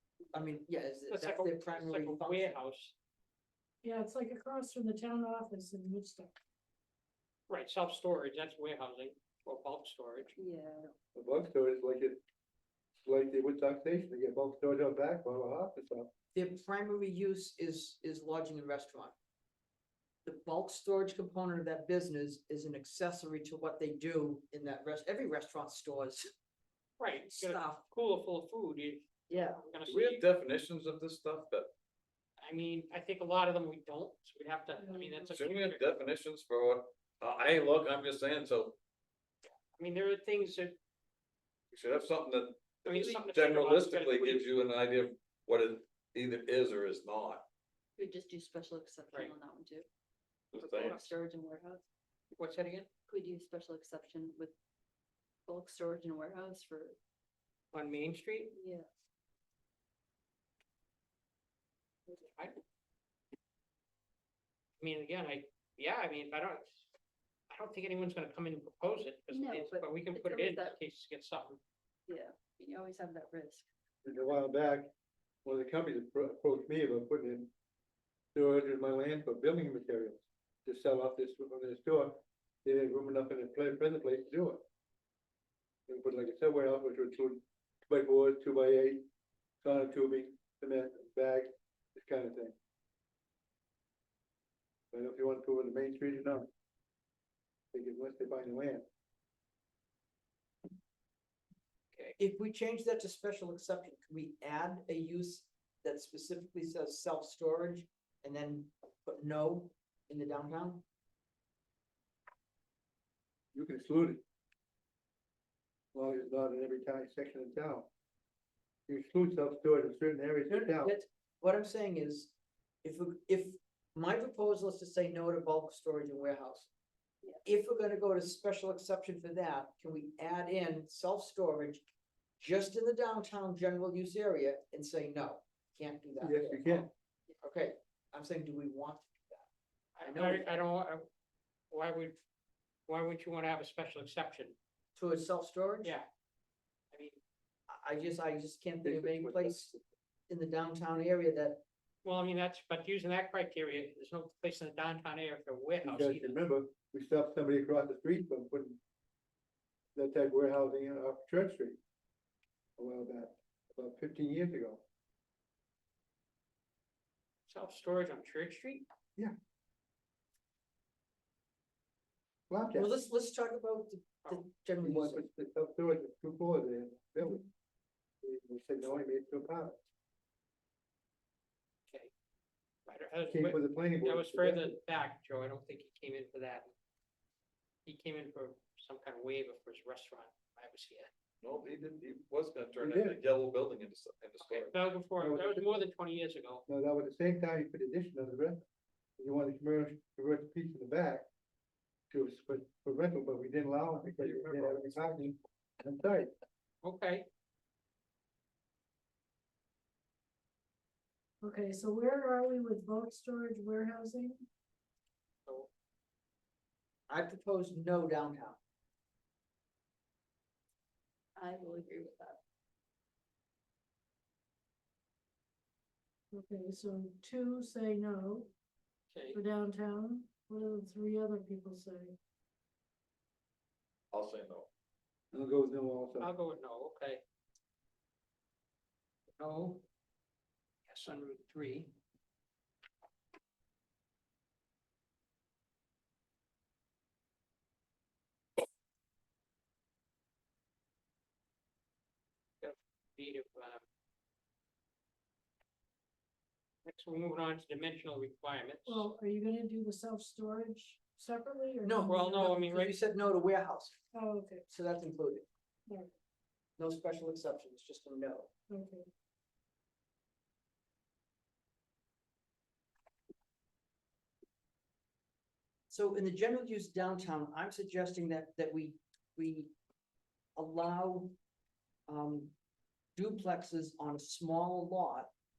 I mean, yeah, is It's that's like a- their it's like primary a function. Warehouse, Yeah, it's like across from the town office in Woodstock. right, self-storage, that's warehousing or bulk storage. Yeah. The bulk storage, like it, like the Woodstock Station, they get bulk storage out back, or a office up. Their primary use is, is lodging and restaurant. The bulk storage component of that business is an accessory to what they do in that rest, every restaurant stores Right, you got a stuff. cooler full of food, you- Yeah. you're gonna Do we see, have definitions of this stuff that, I mean, I think a lot of them we don't, so we have to, I mean, that's a. shouldn't we have definitions for what, I, I look, I'm just saying, so I mean, there are things that, we should have something that I mean, it's something. to think about, it's gotta generalistically put- gives you an idea of what it either is or is not. Could just do special exception Right. on that one too. the for thing. Bulk storage and warehouse. What's that again? Could do special exception with bulk storage and warehouse for, On Main Street? yeah. I don't- I mean, again, I, yeah, I mean, if I don't, I don't think anyone's gonna come in and propose it, 'cause No, it's- but but we can if put it there was in in that- case you get something. Yeah, you always have that risk. And a while back, one of the companies appro- approached me about putting in storage in my land for building materials to sell off this, from their store. They didn't have room enough in their pla- present place to do it. They put like a subway out, which would include two by fours, two by eight, sauna tubing, cement, bag, this kind of thing. I don't know if you want to go in the main street or not. They can, once they find the land. If we change that to special exception, can we add a use that specifically says self-storage and then put no in the downtown? You can exclude it. As long as it's not in every county section of town. You exclude self-storage in certain areas No, of no, town. that's- What I'm saying is, if, we- if, my proposal is to say no to bulk storage and warehouse. If we're gonna go to special exception for that, can we add in self-storage just in the downtown general use area and say no, can't do that? Yes, you can. Okay, I'm saying, do we want, I, I know. I- I don't, wa- I- why would, why would you wanna have a special exception? to a self-storage? Yeah. I mean, I- I just, I just can't think of any place in the downtown area that, well, I mean, that's, but using that criteria, there's no place in the downtown area for a warehouse Because either. remember, we stopped somebody across the street from putting that type of warehousing in off Church Street. A while back, about fifteen years ago. Self-storage on Church Street? Flapjack, well, let's, let's talk about the, Oh. the he general wanted use. to put self-storage with two floors there, in the building. They- They said, no, I made it to a pilot. I don't- I don't- Came but for the planning board. That was further back, Joe. I don't think he came in for that. He came in for some kind of waiver for his restaurant. when I was here. No, he didn't, he was gonna turn He that yellow building into, so- into Okay, storage. that was before, No, that was it's- more than twenty years ago. No, that was the same time you put addition on the rest, you wanted to convert, convert the piece in the back. To, s- for, for rental, but we didn't allow it because we didn't have any parking, I'm sorry, Okay, Okay, so where are we with bulk storage warehousing? so I propose no downtown. I will agree with that. Okay, so two say no okay, for downtown. What do the three other people say? I'll say no. and it goes no also, I'll go with no, okay. No. Yes, on Route three. Got Feet of, um. Next, we're moving on to dimensional requirements. Well, are you gonna do the self-storage separately or? No. Well, no, I because mean, You right- said no to warehouse, Oh, okay, so that's included. Yeah. No special exceptions, just a no. okay. So in the general use downtown, I'm suggesting that, that we, we allow um, duplexes on a small lot,